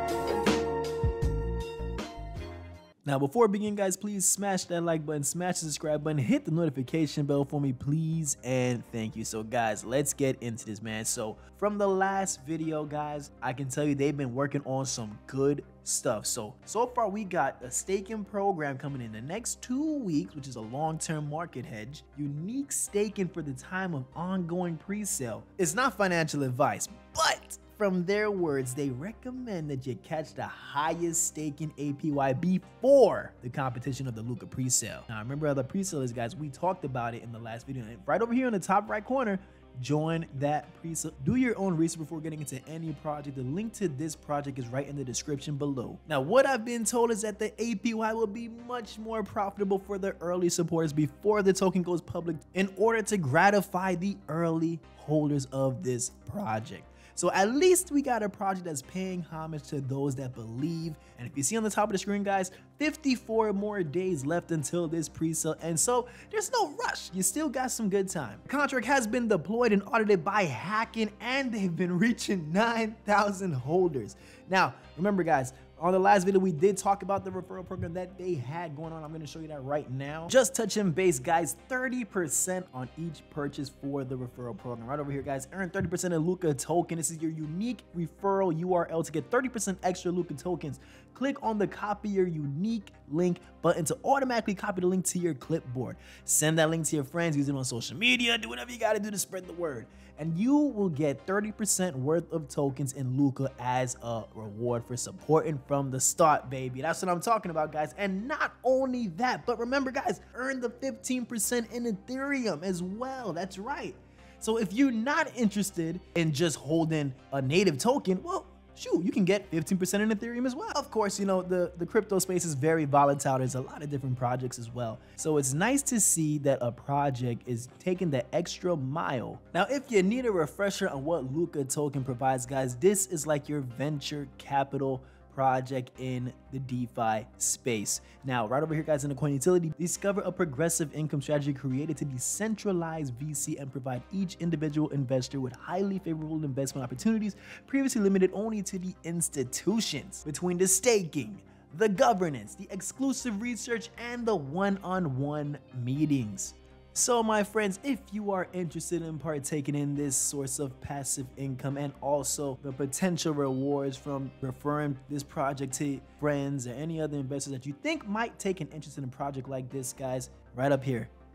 Now, before we begin, guys, please smash that like button, smash the subscribe button, hit the notification bell for me, please, and thank you. So, guys, let's get into this, man. So, from the last video, guys, I can tell you they've been working on some good stuff. So, so far, we got a staking program coming in the next two weeks, which is a long-term market hedge, unique staking for the time of ongoing pre-sale. It's not financial advice, but from their words, they recommend that you catch the highest staking APY before the competition of the Luca presale. Now, remember how the presale is, guys? We talked about it in the last video. And right over here in the top right corner, join that presale. Do your own research before getting into any project. The link to this project is right in the description below. Now, what I've been told is that the APY will be much more profitable for the early supporters before the token goes public in order to gratify the early holders of this project. So at least we got a project that's paying homage to those that believe. And if you see on the top of the screen, guys, 54 more days left until this pre-sale. And so there's no rush. You still got some good time. The contract has been deployed and audited by Hacken and they've been reaching 9,000 holders. Now, remember guys, on the last video, we did talk about the referral program that they had going on. I'm going to show you that right now. Just touching base, guys, 30% on each purchase for the referral program. Right over here, guys, earn 30% of Luca token. This is your unique referral URL to get 30% extra Luca tokens. Click on the copy your unique link button to automatically copy the link to your clipboard. Send that link to your friends, use it on social media, do whatever you got to do to spread the word and you will get 30% worth of tokens in Luca as a reward for supporting from the start, baby. That's what I'm talking about, guys. And not only that, but remember, guys, earn the 15% in Ethereum as well. That's right. So if you're not interested in just holding a native token, well, shoot, you can get 15% in Ethereum as well. Of course, you know, the, the crypto space is very volatile. There's a lot of different projects as well. So it's nice to see that a project is taking the extra mile. Now, if you need a refresher on what Luca token provides, guys, this is like your venture capital project in the DeFi space. Now, right over here, guys, in the coin utility, discover a progressive income strategy created to decentralize VC and provide each individual investor with highly favorable investment opportunities previously limited only to the institutions. Between the staking, the governance, the exclusive research, and the one-on-one -on -one meetings. So my friends, if you are interested in partaking in this source of passive income and also the potential rewards from referring this project to friends or any other investors that you think might take an interest in a project like this, guys, right up here.